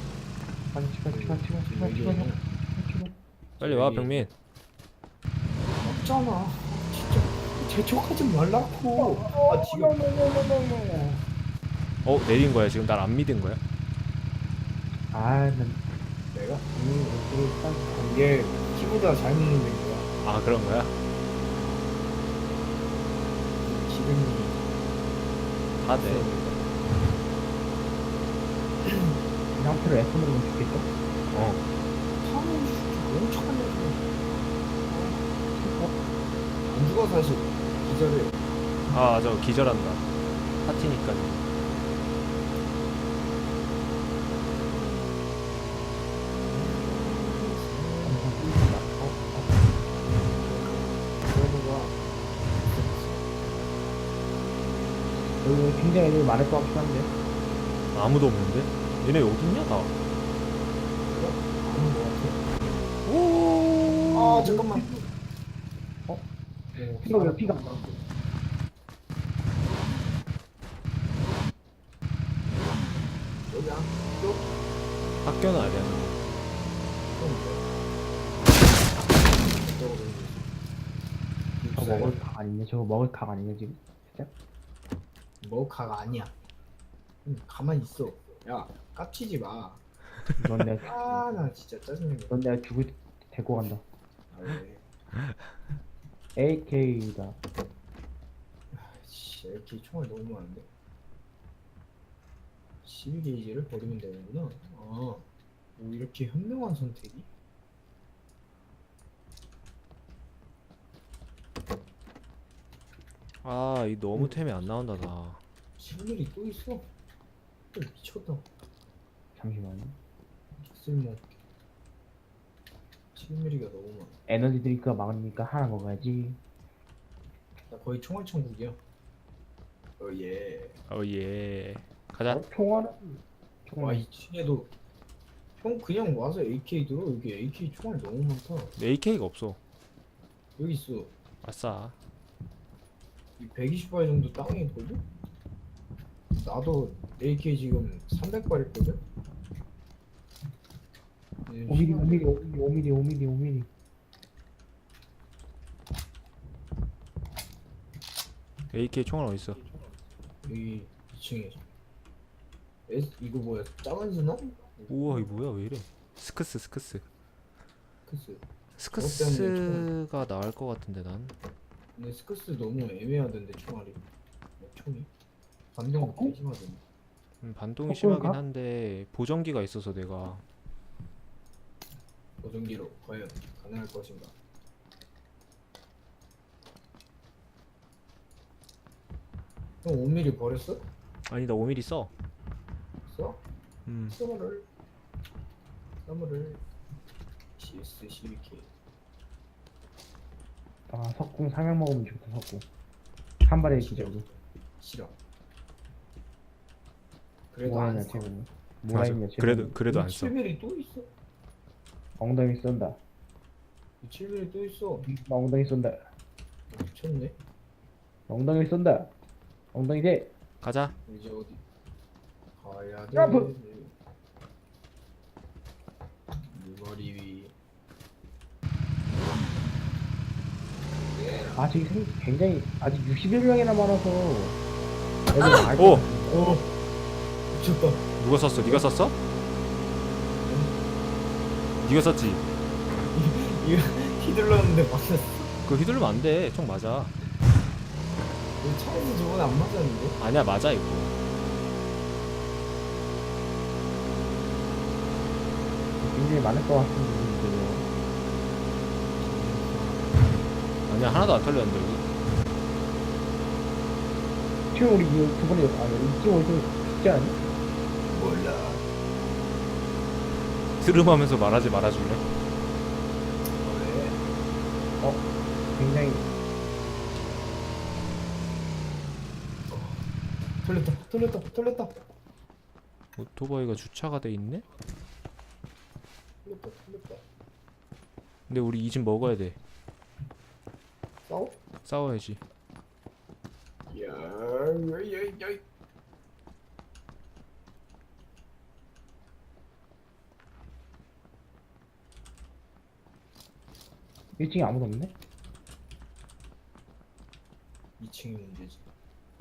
아니 시간 시간 시간 시간 시간 시간 빨리 와 병민. 없잖아. 진짜 재촉하지 말라고. 아 지금 어 내린 거야 지금 날 안 믿은 거야? 아난 내가 음, 일단 이게 키보드가 잘못 누른 거야. 아 그런 거야? 기름이 다 돼. 이 상태로 S 누르면 죽겠어? 어. 타면 너무 착하네. 안 죽어 사실 기절해. 아 저 기절한다. 파티니까. 그러다가 여기 굉장히 애들이 많을 것 같긴 한데 아무도 없는데? 얘네 어딨냐 나? 같아. 오. 아 잠깐만. 어? 어, 피가 왜 피가 여기 안 쪽. 학교는 아니야. 저거 먹을 각 아니냐 저거 먹을 각 아니냐 지금 진짜? 머카가 아니야. 응, 가만히 있어. 야, 깝치지 마. 넌 내가 아, 나 진짜 짜증나. 넌 내가 죽을 때 데리고 간다 아, 왜? AK다 씨, 이렇게 총알 너무 많은데. 12게이지를 버리면 되는구나. 아, 오, 이렇게 현명한 선택이? 아 이 너무 템이 안 나온다 나. 11이 또 있어? 또 미쳤다. 잠시만요 쓸모없게. 7mm가 너무 많아. 에너지 드링크가 많으니까 하나 먹어야지 나 거의 총알 천국이야. 어, 예. 어 예. 가자. 어, 총알은 와, 총알 이 층에도 형 그냥 와서 AK 들어. 여기 AK 총알 너무 많다. AK가 없어. 여기 있어. 아싸. 이 120발 정도 땅에 있거든? 나도 AK 지금 300발 있거든? 네, 5mm 시간- 5mm 5mm 5mm 5mm AK 총알 어디 있어? 여기 2층에 S, 이거 뭐야 작은 스나? 우와 이 뭐야 왜 이래? 스크스 스크스. 스크스 스크스가 나을 것 같은데 난. 근데 스크스 너무 애매하던데 총알이 뭐 총이 반동 어? 심하던데 음, 반동이 어, 심하긴? 한데 보정기가 있어서 내가 보정기로 과연 가능할 것인가 형 5mm 버렸어? 아니 나 5mm 써. 써? 음. 써머를 써머를 CS 12K 아 석궁 상향 먹으면 좋다 석궁 한 발에 기절이 싫어 그래도 뭐라 안 써. 뭐라. 했냐 지금 그래도 그래도 안 써. 7mm 또 있어 엉덩이 쏜다. 7mm 또 있어. 엉덩이 쏜다. 미쳤네. 엉덩이 쏜다. 엉덩이 대 가자. 이제 어디? 가야 돼. 점프! 네 머리 위. 아직 생- 굉장히 아직 61명이나 많아서. 애들 알 오! 어, 미쳤다. 누가 썼어? 네가 썼어? 네가 썼지. 이거 휘둘렀는데 맞았어. 그거 휘둘르면 안 돼. 총 맞아. 이거 차에서 저번에 안 맞았는데? 아니야 맞아 이거. 굉장히 많을 것 같은데 아니야 하나도 안 털렸는데 여기. 지금 우리 이두 번에 아 이쯤 올때 죽지 않니? 몰라. 트름하면서 말하지 말아줄래? 왜? 굉장히 털렸다, 털렸다, 털렸다. 오토바이가 주차가 돼 있네? 털렸다, 털렸다. 근데 우리 이 집 먹어야 돼. 싸워? 싸워야지. 야, 야, 야, 야. 1층에 아무도 없네? 2층이 문제지